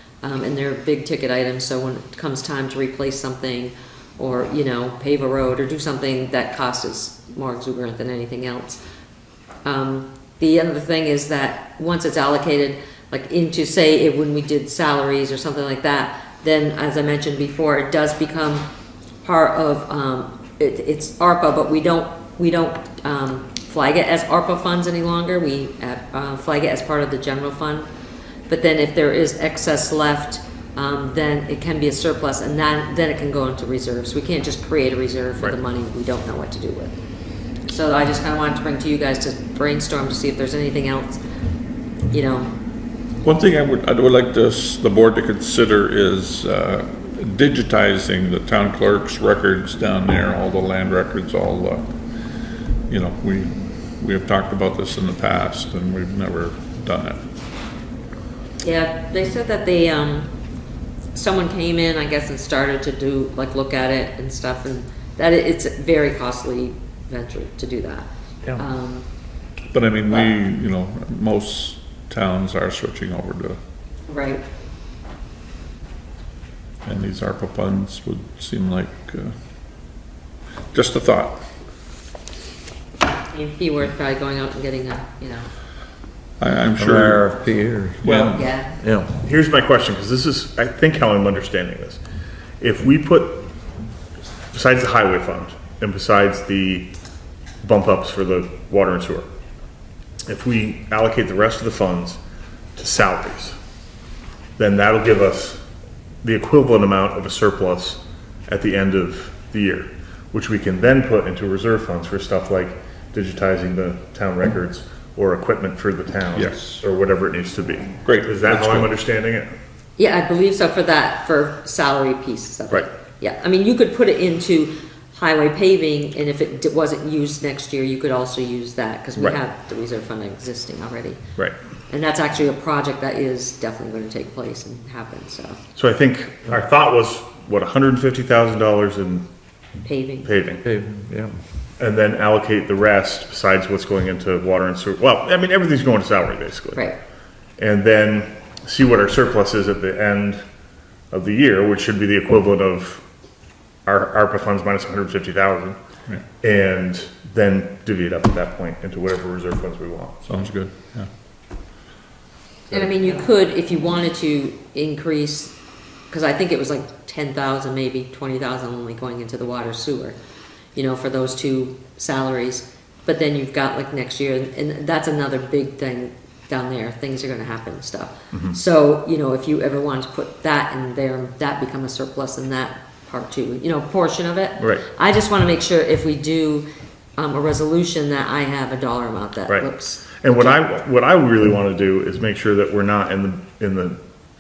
Um, and they're big ticket items, so when it comes time to replace something or, you know, pave a road or do something, that cost is more exuberant than anything else. Um, the other thing is that once it's allocated, like into, say, it- when we did salaries or something like that, then as I mentioned before, it does become part of, um, it, it's ARPA, but we don't, we don't, um, flag it as ARPA funds any longer. We, uh, flag it as part of the general fund. But then if there is excess left, um, then it can be a surplus and then, then it can go into reserves. We can't just create a reserve for the Right. money we don't know what to do with. So I just kinda wanted to bring to you guys to brainstorm to see if there's anything else, you know, One thing I would, I would like this, the board to consider is uh, digitizing the town clerk's records down there, all the land records, all the, you know, we, we have talked about this in the past and we've never done it. Yeah, they said that they, um, someone came in, I guess, and started to do, like, look at it and stuff, and that it- it's a very costly venture to do that. Yeah. Um, But I mean, we, you know, most towns are switching over to, right, and these ARPA funds would seem like, uh, just a thought. it'd be worth probably going out and getting a, you know, I, I'm An sure, RFP or, well, yeah, yeah, Here's my question, because this is, I think how I'm understanding this. If we put, besides the highway fund, and besides the bump ups for the water and sewer, if we allocate the rest of the funds to salaries, then that'll give us the equivalent amount of a surplus at the end of the year, which we can then put into reserve funds for stuff like digitizing the town records or equipment for the town. Yes. Or whatever it needs to be. Great. Is that That's how I'm good. understanding it? yeah, I believe so for that, for salary piece of it. Right. Yeah, I mean, you could put it into highway paving, and if it d- wasn't used next year, you could also use that, cause we Right. have the reserve fund existing already. Right. And that's actually a project that is definitely gonna take place and happen, so So I think our thought was, what, hundred and fifty thousand dollars in paving. paving? okay, yeah. And then allocate the rest besides what's going into water and sewer. Well, I mean, everything's going to salary basically. Right, and then see what our surplus is at the end of the year, which should be the equivalent of our ARPA funds minus one hundred fifty thousand, Right. and then divvy it up at that point into whatever reserve funds we want. sounds good, yeah. and I mean, you could, if you wanted to, increase, because I think it was like ten thousand, maybe twenty thousand only going into the water sewer, you know, for those two salaries. But then you've got like next year, and that's another big thing down there, things are gonna happen and stuff. Mm-hmm. So, you know, if you ever wanted to put that in there, that become a surplus in that part too, you know, portion of it. Right. I just wanna make sure if we do, um, a resolution that I have a dollar amount that Right. looks And what I, what I really want to do is make sure that we're not in the, in the